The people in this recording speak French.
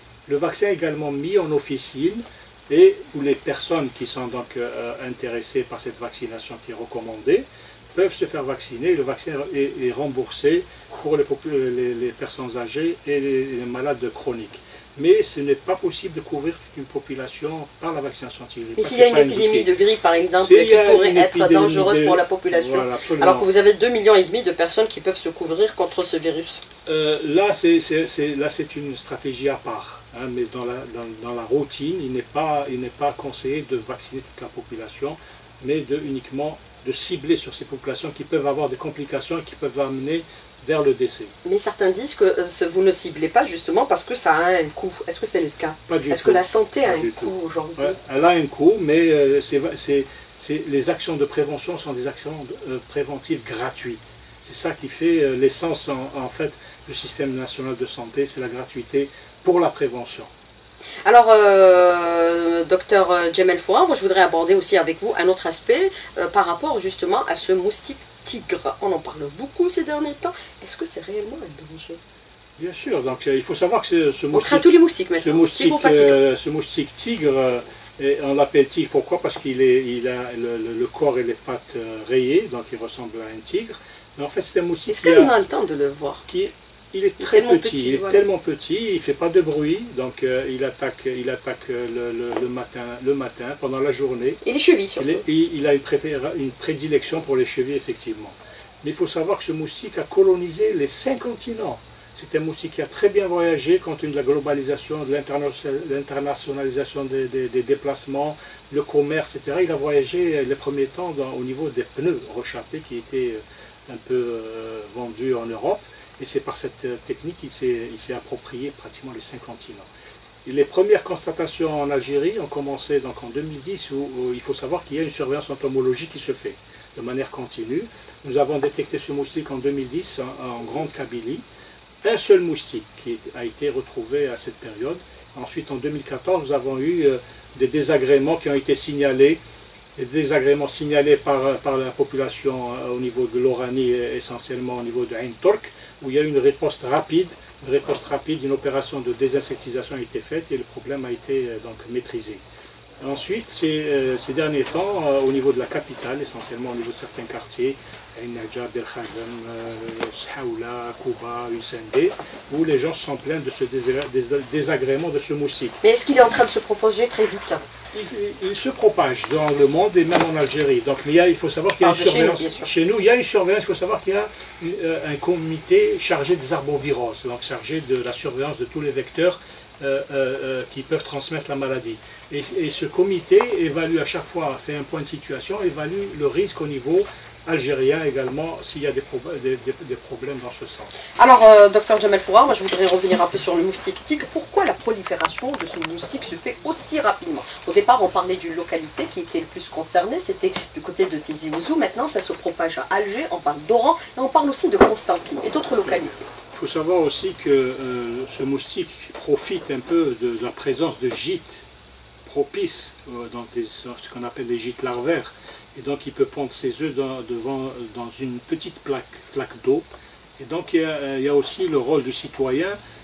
Le vaccin est également mis en officine et où les personnes qui sont donc euh, intéressées par cette vaccination qui est recommandée peuvent se faire vacciner. Le vaccin est, remboursé pour les, personnes âgées et les malades chroniques. mais ce n'est pas possible de couvrir toute une population par la vaccination anti-grippe. Mais s'il y a une épidémie de grippe, par exemple, qui pourrait être dangereuse pour la population, alors que vous avez 2,5 millions et demi de personnes qui peuvent se couvrir contre ce virus euh, Là, c'est une stratégie à part. Hein, mais dans la, dans, dans la routine, il n'est pas, pas conseillé de vacciner toute la population, mais de uniquement de cibler sur ces populations qui peuvent avoir des complications et qui peuvent amener vers le décès. Mais certains disent que euh, vous ne ciblez pas justement parce que ça a un coût. Est-ce que c'est le cas? Pas du Est-ce que la santé a un coût aujourd'hui? Elle a un coût, mais euh, c'est, les actions de prévention sont des actions euh, préventives gratuites. C'est ça qui fait l'essence en, en, fait du système national de santé, c'est la gratuité pour la prévention. Alors, euh, docteur Djemel Foura, moi je voudrais aborder aussi avec vous un autre aspect euh, par rapport justement à ce moustique tigre. On en parle beaucoup ces derniers temps. Est-ce que c'est réellement un danger? Bien sûr, donc euh, il faut savoir que ce, moustique... On tous les moustiques maintenant. Ce moustique, tigre. ce moustique tigre, on l'appelle tigre pourquoi? Parce qu'il il a le, corps et les pattes rayées, donc il ressemble à un tigre. Mais en fait c'est un moustique... Est-ce qu'on a le temps de le voir? qui, il est très petit, il est tellement petit, il ne fait pas de bruit, donc euh, il attaque, il attaque le, matin, le matin, pendant la journée. Et les chevilles surtout. Il, a une, une, prédilection pour les chevilles, effectivement. Mais il faut savoir que ce moustique a colonisé les cinq continents. C'est un moustique qui a très bien voyagé compte tenu de la globalisation, de l'internationalisation des, déplacements, le commerce, etc. Il a voyagé les premiers temps au niveau des pneus rechappés qui étaient un peu euh, vendus en Europe. Et c'est par cette euh, technique qu'il s'est approprié pratiquement les cinq continents. les premières constatations en Algérie ont commencé donc en 2010 où, il faut savoir qu'il y a une surveillance entomologique qui se fait de manière continue. Nous avons détecté ce moustique en 2010 en, Grande Kabylie. Un seul moustique qui a été retrouvé à cette période. Ensuite, en 2014, nous avons eu euh, des désagréments qui ont été signalés des désagréments signalés par, par la population euh, au niveau de l'Oranie, essentiellement au niveau de Ain Tork, où il y a eu une réponse rapide, une réponse rapide, une opération de désinsectisation a été faite et le problème a été euh, donc maîtrisé. Ensuite, ces, euh, derniers temps, au niveau de la capitale, essentiellement au niveau de certains quartiers, Najab, El Khadem, Saoula, Kouba, Usende, où les gens se sont plaints de ce désagrément de ce moustique. Mais est-ce qu'il est en train de se propager très vite? Il, se propage dans le monde et même en Algérie. Donc il, faut savoir qu'il y a une surveillance. Chez nous, il y a une surveillance, il faut savoir qu'il y a euh, un comité chargé des arboviroses, donc chargé de la surveillance de tous les vecteurs euh, euh, qui peuvent transmettre la maladie. Et, et, ce comité évalue à chaque fois, fait un point de situation, évalue le risque au niveau algérien également s'il y a des, des, problèmes dans ce sens. Alors, euh, docteur Jamel Foura, moi je voudrais revenir un peu sur le moustique tigre. Pourquoi la prolifération de ce moustique se fait aussi rapidement? Au départ, on parlait d'une localité qui était le plus concernée, c'était du côté de Tizi Ouzou. Maintenant, ça se propage à Alger, on parle d'Oran, et on parle aussi de Constantine et d'autres localités. Il faut savoir aussi que euh, ce moustique profite un peu de, la présence de gîtes propices euh, dans ce qu'on appelle les gîtes larvaires et donc il peut pondre ses œufs dans, devant, dans une petite plaque, flaque d'eau. Et donc il y, a, aussi le rôle du citoyen